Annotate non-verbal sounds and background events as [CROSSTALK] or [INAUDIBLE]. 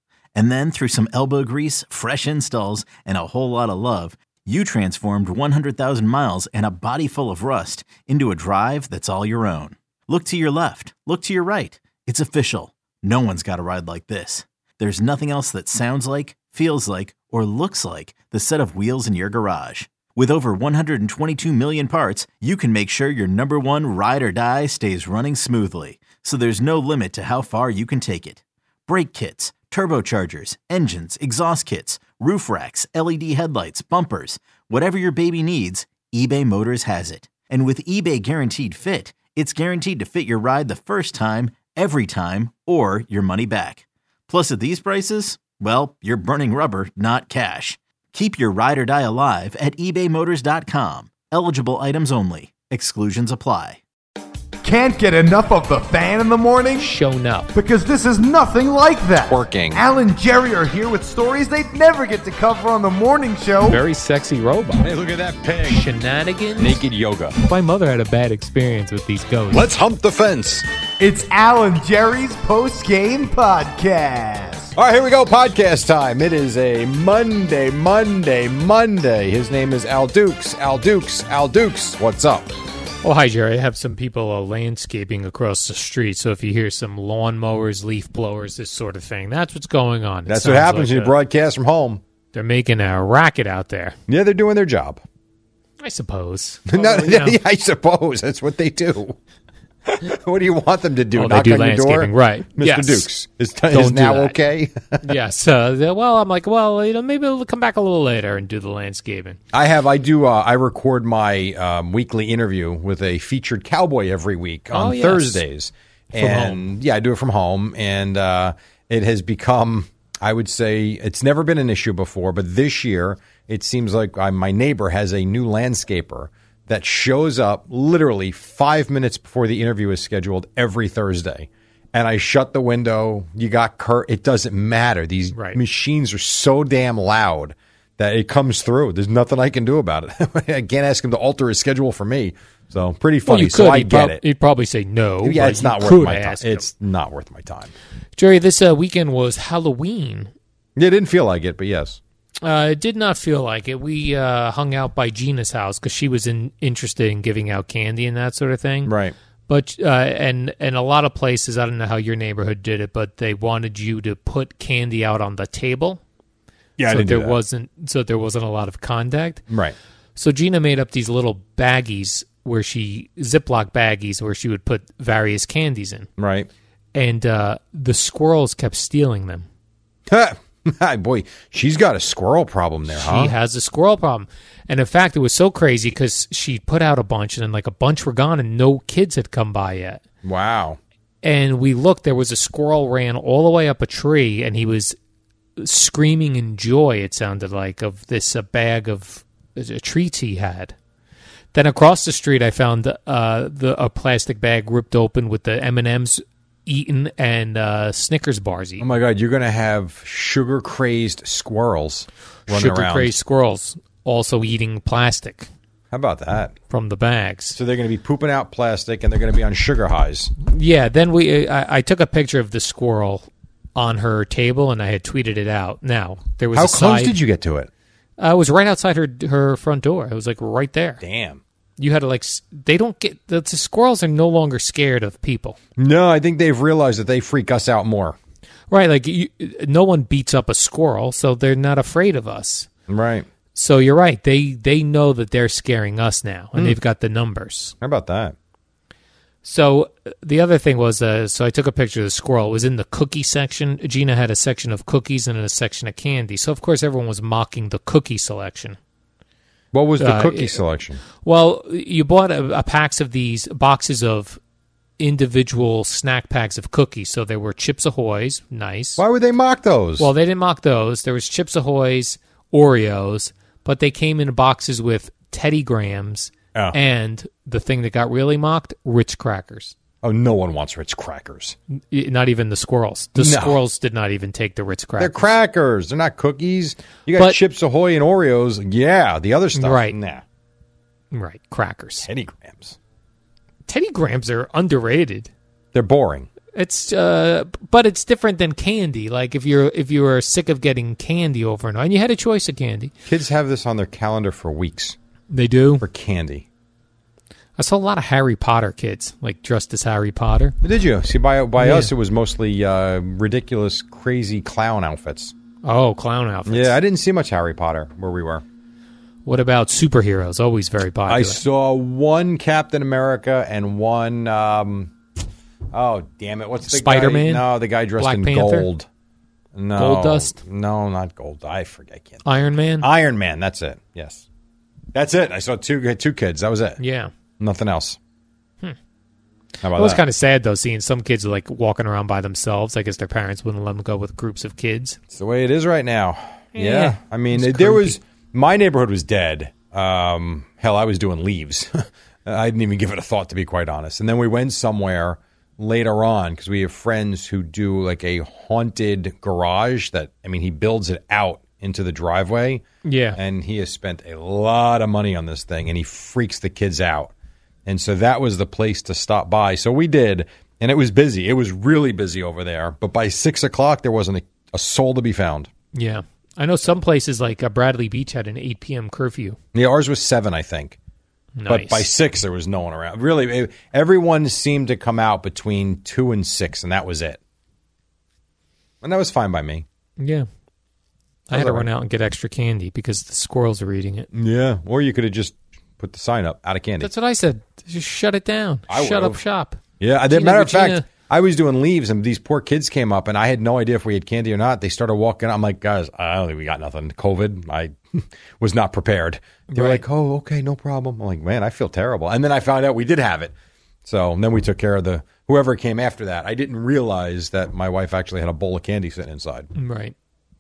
And then, through some elbow grease, fresh installs, and a whole lot of love, you transformed 100,000 miles and a body full of rust into a drive that's all your own. Look to your left, look to your right. It's official. No one's got a ride like this. There's nothing else that sounds like, feels like, or looks like the set of wheels in your garage. With over 122 million parts, you can make sure your number one ride or die stays running smoothly, so there's no limit to how far you can take it. Brake kits, turbochargers, engines, exhaust kits, roof racks, LED headlights, bumpers, whatever your baby needs, eBay Motors has it. And with eBay Guaranteed Fit, it's guaranteed to fit your ride the first time, every time, or your money back. Plus, at these prices, well, you're burning rubber, not cash. Keep your ride or die alive at ebaymotors.com. Eligible items only. Exclusions apply. Can't get enough of the fan in the morning? shown up. Because this is nothing like that. Working. Al and Jerry are here with stories they'd never get to cover on the morning show. Very sexy robot. Hey, look at that pig. Shenanigans. Naked yoga. My mother had a bad experience with these ghosts. Let's hump the fence. It's Al and Jerry's post game podcast. All right, here we go. Podcast time. It is a Monday, Monday, Monday. His name is Al Dukes. Al Dukes. Al Dukes. What's up? Oh, hi, Jerry. I have some people uh, landscaping across the street, so if you hear some lawnmowers, leaf blowers, this sort of thing, that's what's going on. It That's what sounds happens like a- when you broadcast from home. They're making a racket out there, Yeah, they're doing their job. I suppose. [LAUGHS] No, Although, you know, yeah, I suppose that's what they do. [LAUGHS] what do you want them to do? Oh, they Knock do on your door, landscaping, right. Mr. Yes. Dukes is, Don't is do now that. okay. yes. Uh, they- well, I'm like, well, you know, maybe we'll come back a little later and do the landscaping. I have. I do. Uh, I record my um, weekly interview with a featured cowboy every week on Oh, yes. Thursdays. and home. Um, yeah, I do it from home, and uh, it has become. I would say it's never been an issue before, but this year it seems like I, my neighbor has a new landscaper that shows up literally five minutes before the interview is scheduled every Thursday. And I shut the window. You got curt. It doesn't matter. These Right. machines are so damn loud that it comes through. There's nothing I can do about it. [LAUGHS] I can't ask him to alter his schedule for me. So pretty funny. you so I he'd get prob- it. He'd probably say no. yeah, but it's you not worth could my time. ask him. It's not worth my time. Jerry, this uh, weekend was Halloween. Yeah, It didn't feel like it, but yes. Uh, it did not feel like it. We uh, hung out by Gina's house because she was in, interested in giving out candy and that sort of thing. Right. But uh, and and a lot of places, I don't know how your neighborhood did it, but they wanted you to put candy out on the table. Yeah, so I didn't there do that. wasn't so there wasn't a lot of contact. Right. So Gina made up these little baggies where she Ziploc baggies where she would put various candies in, Right. [LAUGHS] and uh, the squirrels kept stealing them. Ha! Boy, she's got a squirrel problem there, huh? She has a squirrel problem. And in fact, it was so crazy because she put out a bunch and then like a bunch were gone and no kids had come by yet. wow. And we looked, there was a squirrel ran all the way up a tree and he was screaming in joy, it sounded like, of this a bag of uh, treats he had. Then across the street, I found uh, the a plastic bag ripped open with the M and M's eaten and uh, Snickers bars Oh eaten. my God, you're gonna have sugar crazed squirrels running Sugar around. crazed squirrels also eating plastic How about that? from the bags. So they're gonna be pooping out plastic, and they're gonna be on sugar highs. Yeah, then we uh, I, I took a picture of the squirrel on her table and I had tweeted it out. Now there was How a close side, did you get to it? I was right outside her her front door. It was like right there. Damn. You had to like s- they don't get the, the squirrels are no longer scared of people, No, I think they've realized that they freak us out more. right? Like you, uh, no one beats up a squirrel, so they're not afraid of us. Right. So you're right. They they know that they're scaring us now, Hmm. and they've got the numbers. How about that? So uh, the other thing was, uh, so I took a picture of the squirrel. It was in the cookie section. Gina had a section of cookies and a section of candy. So of course everyone was mocking the cookie selection. What was the Uh, cookie it- selection? Well, you bought a, a packs of these boxes of individual snack packs of cookies. So there were Chips Ahoy's, nice. Why would they mock those? Well, they didn't mock those. There was Chips Ahoy's, Oreos, but they came in boxes with Teddy Grahams Oh. and the thing that got really mocked, Ritz crackers. oh, no one wants Ritz crackers. N- Not even the squirrels. The No. squirrels did not even take the Ritz crackers. They're crackers. They're not cookies. You got But- Chips Ahoy and Oreos. Yeah, the other stuff. Right. Nah. right, crackers. Teddy grams. Teddy Grahams are underrated. They're boring. It's uh, but it's different than candy. Like if you're if you were sick of getting candy over and over, and you had a choice of candy, Kids have this on their calendar for weeks they do. for candy. I saw a lot of Harry Potter kids like dressed as Harry Potter. Did you see? By by Yeah. us, it was mostly uh, ridiculous, crazy clown outfits. Oh, clown outfits. Yeah, I didn't see much Harry Potter where we were. What about superheroes? Always very popular. I saw one Captain America and one. Um, oh damn it! What's the guy- Spider-Man? No, the guy dressed Black in Panther? gold. No, Gold dust? No, not gold. I forget. I can't. Iron Man. Iron Man. That's it. Yes, that's it. I saw two two kids. That was it. yeah. Hmm. Nothing else. How about It was that? kind of sad though, seeing some kids like walking around by themselves. I guess their parents wouldn't let them go with groups of kids. It's the way it is right now. Yeah. Yeah. I mean, It's there was my neighborhood was dead. Um, hell, I was doing leaves. [LAUGHS] I didn't even give it a thought, to be quite honest. And then we went somewhere later on because we have friends who do like a haunted garage that, I mean, he builds it out into the driveway. Yeah. And he has spent a lot of money on this thing and he freaks the kids out. And so that was the place to stop by. So we did. And it was busy. It was really busy over there. But by six o'clock, there wasn't a, a soul to be found. Yeah. I know some places like uh, Bradley Beach had an 8 p.m. curfew. Yeah, ours was seven, I think. Nice. But by six, there was no one around. Really, it- everyone seemed to come out between two and six, and that was it. And that was fine by me. yeah. I had How's to that run out and get extra candy because the squirrels are eating it. Yeah. Or you could have just put the sign up out of candy. That's what I said. Just shut it down. I shut would've. up shop. yeah. As a Gina, matter of Regina. fact, I was doing leaves, and these poor kids came up, and I had no idea if we had candy or not. They started walking. out. I'm like, guys, I don't think we got nothing. COVID. I [LAUGHS] was not prepared. They were Right. like, oh, okay, no problem. I'm like, man, I feel terrible. And then I found out we did have it. So and then we took care of the whoever came after that. I didn't realize that my wife actually had a bowl of candy [LAUGHS] sitting inside. Right.